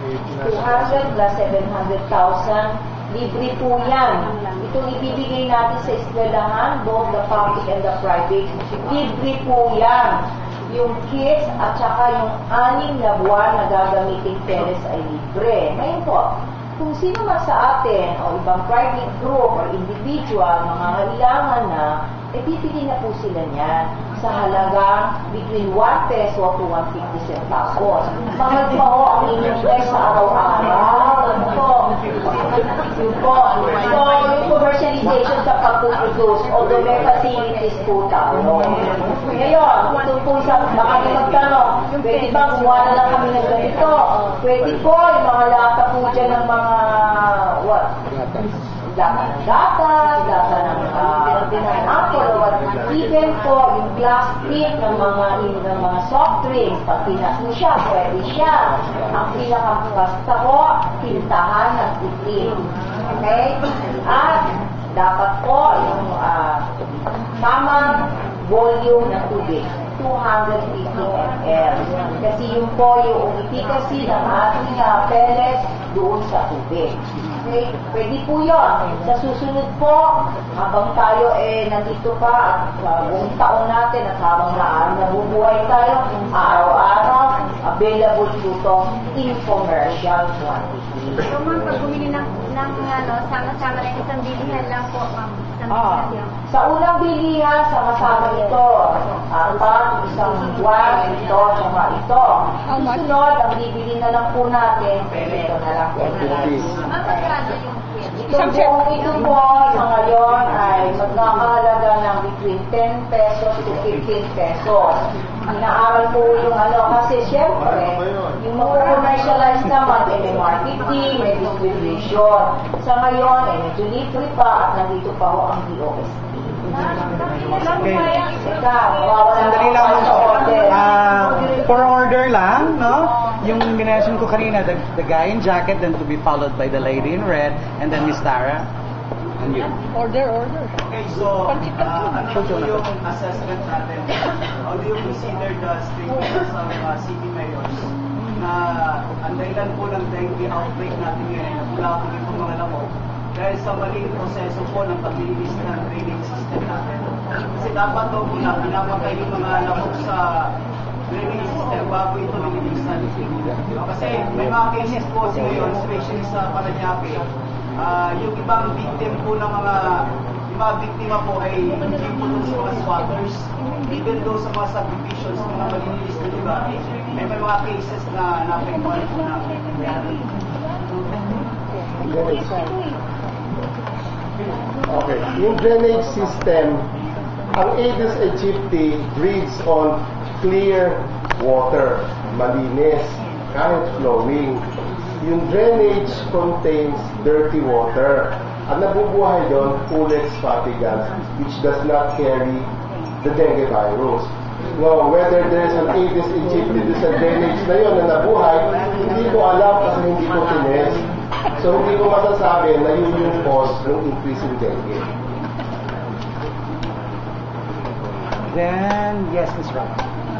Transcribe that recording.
200 plus 700,000, libre po yan. Itong ibibigay natin sa eskwelahan, both the public and the private, libre po yan. Yung kids at saka yung anim na buwan na gagamitin teles ay libre. Ngayon po, kung sino man sa atin o ibang private group or individual, mga kailangan na, eh bibigyan na po sila niyan sa halagang between 1 peso to 150 centavos. Mahal pa ho ang inyong price sa araw-araw. Ano po? Yun po. So, yung commercialization sa pag-produce, although may facilities po tayo. Ngayon, ito po isang, baka magtanong, pwede ba gumawa na lang kami ng ganito? Pwede po, yung mga lata po dyan ng mga, what? Lata ng gatas, lata ng uh, ng apple, or what? Even po, yung plastic ng mga, ng mga soft drinks, pag pinas mo siya, pwede siya. Ang pinakabasta ko, tintahan ng itim. Okay? At dapat po yung uh, tamang volume ng tubig. 250 ml. Kasi yun po yung efficacy ng ating uh, pellets doon sa tubig. Okay? Pwede po yun. Sa susunod po, habang tayo eh nandito pa at uh, buong taon natin at habang na, nabubuhay tayo, araw-araw, available po ito in commercial quantity. So, ma'am, pag bumili ng, ng ano, sama-sama na isang bilihan lang po, ma'am. Ah, sa unang bilihan, sama-sama ito. Apat, isang buwan, ito, saka ito. Susunod, ang bibili na lang po natin, ito na lang po. Kit? Itong buong ito po, sa ngayon, ay magkakahalaga ng between 10 pesos to 15 pesos. Inaaral po yung ano, kasi syempre, yung mga commercialize naman, eh, may marketing, may distribution. Sa ngayon, eh, medyo libre pa at nandito pa ho ang DOST. Okay. Teka, mawawala lang ako po. sa order. Order lang, no? Yung minention ko kanina, the, the guy in jacket, then to be followed by the lady in red, and then Miss Tara. And you. Order, order. Okay, so, uh, ano po yung assessment natin? How do you consider the statements of uh, city mayors na ang dahilan po ng dengue outbreak natin ngayon, wala po itong mga lamok dahil sa maling proseso po ng paglilinis ng drainage system natin. Kasi dapat daw po na pinapatay yung mga lamok sa drainage system bago ito nililisan. Kasi may mga cases po kasi ngayon, especially sa Paranaque, Ah, yung ibang victim po ng mga yung mga biktima po ay hindi po dun sa mga squatters. Even though sa mga subdivisions, mga malilinis na lugar, may, may mga cases na naapektuhan po namin. Okay. Yung drainage system, ang Aedes aegypti breeds on clear water, malinis, kahit flowing. Yung drainage contains dirty water. Ang nabubuhay doon, Pulex fatigans, which does not carry the dengue virus. No, whether there's an aegypti doon sa drainage na yun na nabuhay, hindi ko alam kasi hindi ko tinest. So, hindi ko masasabi na yun yung cause ng increase in dengue. Then, yes, Miss Rob.